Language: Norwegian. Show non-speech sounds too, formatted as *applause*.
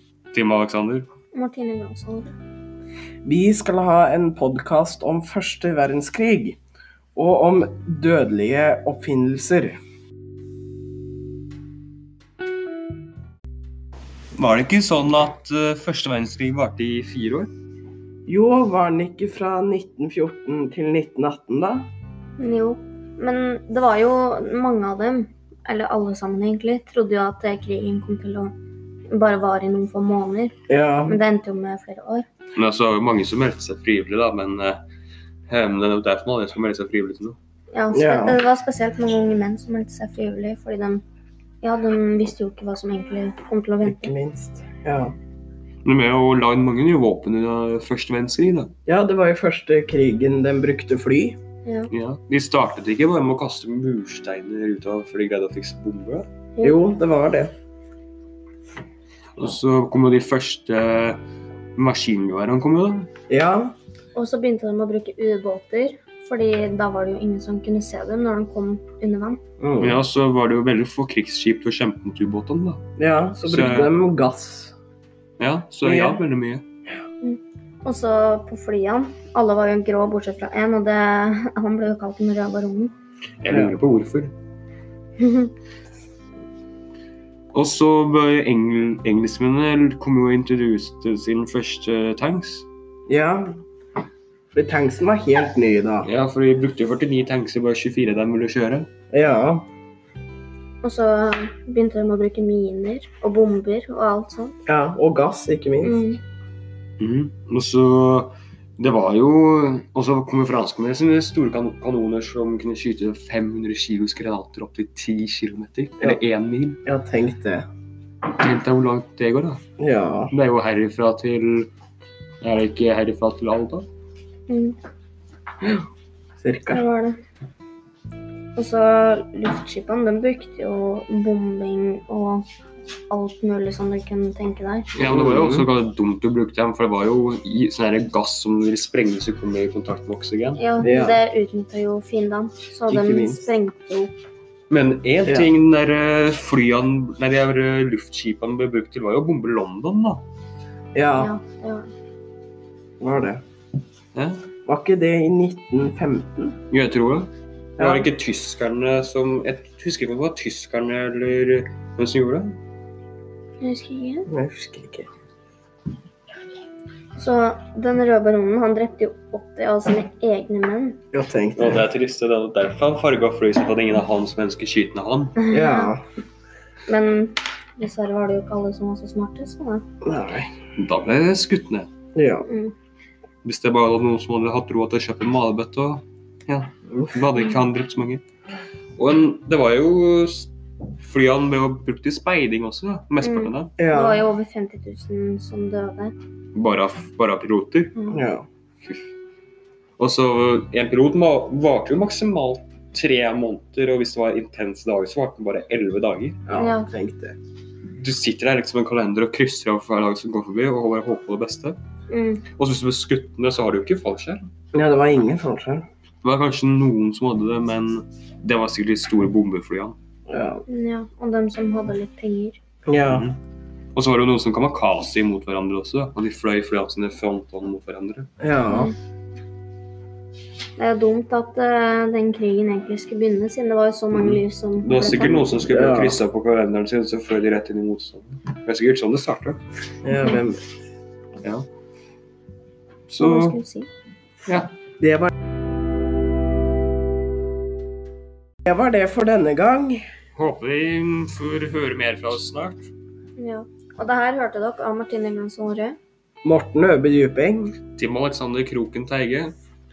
Tim Alexander. Martine Bransvold. Vi skal ha en podkast om første verdenskrig og om dødelige oppfinnelser. Var det ikke sånn at eh, første verdenskrig varte i fire år? Jo, var den ikke fra 1914 til 1918, da? Jo, men det var jo mange av dem, eller alle sammen egentlig, trodde jo at eh, krigen kom til å bare vare i noen få måneder. Ja. Men det endte jo med flere år. Men altså, det var jo mange som meldte seg frivillig, da. Men eh, eh, det er jo derfor man aldri skal melde seg frivillig til noe. Ja, spe- Ja. Det var spesielt mange unge menn som meldte seg frivillig, fordi de, ja, de visste jo ikke hva som egentlig kom til å Ikke vente. minst. Ja. Men vi har jo lagd mange nye våpen under første verdenskrig, da. ja, det var jo første krigen den brukte fly. Ja. Ja. De startet ikke bare med å kaste mursteiner ut av før de greide å fikse bomber. da. Jo, det var det. Og så kom jo de første maskingeværene, kom jo da. Ja. Og så begynte de å bruke ubåter, fordi da var det jo ingen som kunne se dem når de kom under vann. Mm. Men ja, så var det jo veldig få krigsskip til å kjempe mot ubåtene, da. ja så brukte Så- de gass. Ja, så Mye. ja, veldig mye. Og så på flyene. Alle var jo grå, bortsett fra én, og det, *laughs* han ble jo kalt den røde baronen. *laughs* Jeg lurer på hvorfor. Og så var engel, engelskmennene kom jo og introducerte sin første tanks. Ja. For tanksen var helt ny da. Ja, for de brukte jo 49 tanks og bare 24 av dem ville kjøre. Ja. Og så begynte de å bruke miner og bomber og alt sånt. ja. Og gass, ikke minst. Mm. Mhm. Og så det var jo Og så kom jo franskmennene sine store kan kanoner som kunne skyte 500 kilos granater opp til 10 km. Eller 1 mil. Mm. Jeg har tenkt det. Tenk deg hvor langt det går, da. Ja. Det er jo herifra til Er det ikke herifra til Alta? Mm. Cirka. Det var det. Og så luftskipene, de brukte jo bombing og alt mulig som du kunne tenke deg. Ja, men Det var jo også ganske dumt å bruke dem, for det var jo i sånn her gass som vil sprenge hvis du kommer i kontakt med oksygen. Ja, Ja. Det utnytta jo fiendene, så Ikke de minst. sprengte jo opp. Men én Ja. ting der eh, flyene, nei, de her eh, luftskipene ble brukt til, var jo å bombe London, da. Ja, Ja, det var var det. Ja, Var ikke det i 1915? jeg tror det. Det Ja. var ikke tyskerne som Jeg husker ikke om det var tyskerne eller eh, hvem som gjorde det. Jeg husker ikke. Nei, Jeg husker ikke. Så den røde baronen han drepte jo 80 av sine egne menn. Jeg har tenkt Og det det. er trist. Det er derfor han farga fløysa for at ingen av hans mennesker skyter ned han. Ja. *laughs* Men dessverre var det jo ikke alle som var så smarte. Så da. Nei. Da ble det skutt ned. Ja. Mm. Hvis det bare var noen som hadde hatt råd til å kjøpe en malebøtte og ja, da hadde ikke han drept så mange. Og en, det var jo s- Flyene ble jo brukt til speiding også, da, mesteparten av dem. Det var Ja. jo over 50 000 som døde. Bare av, bare av piloter. Mm. ja. Og så En pilot ma- varte jo maksimalt tre måneder, og hvis det var intense dager, så varte den bare elleve dager. Ja, Ja. jeg tenkte det. Du sitter der liksom med en kalender og krysser av for hver dag som går forbi, og bare håper på det beste. Mm. Og så hvis du blir skutt ned, så har du jo ikke fallskjerm. Ja, det var ingen forskjell. Det var kanskje noen som hadde det, men det var sikkert de store bombeflyene. Ja. Ja, og dem som hadde litt penger. ja. Mhm. Og så var det jo noen som kamikaze mot hverandre også, og de fløy flyene sine frontene mot hverandre. Ja. Det er jo dumt at eh, den krigen egentlig skulle begynne, siden det var jo så mange liv som Mm. Det var sikkert noen som skulle Ja. krysse av på kalenderen sin, så fløy de rett inn i motstanden. Det er sikkert sånn det startet. ja men Så Sånn Hva skulle jeg si? ja. det var Det var det for denne gang. Håper vi får høre mer fra oss snart. Ja. Og det her hørte dere av Martine Glansson Rød. Morten Øbe Djupeng, Tim Alexander Kroken Teige.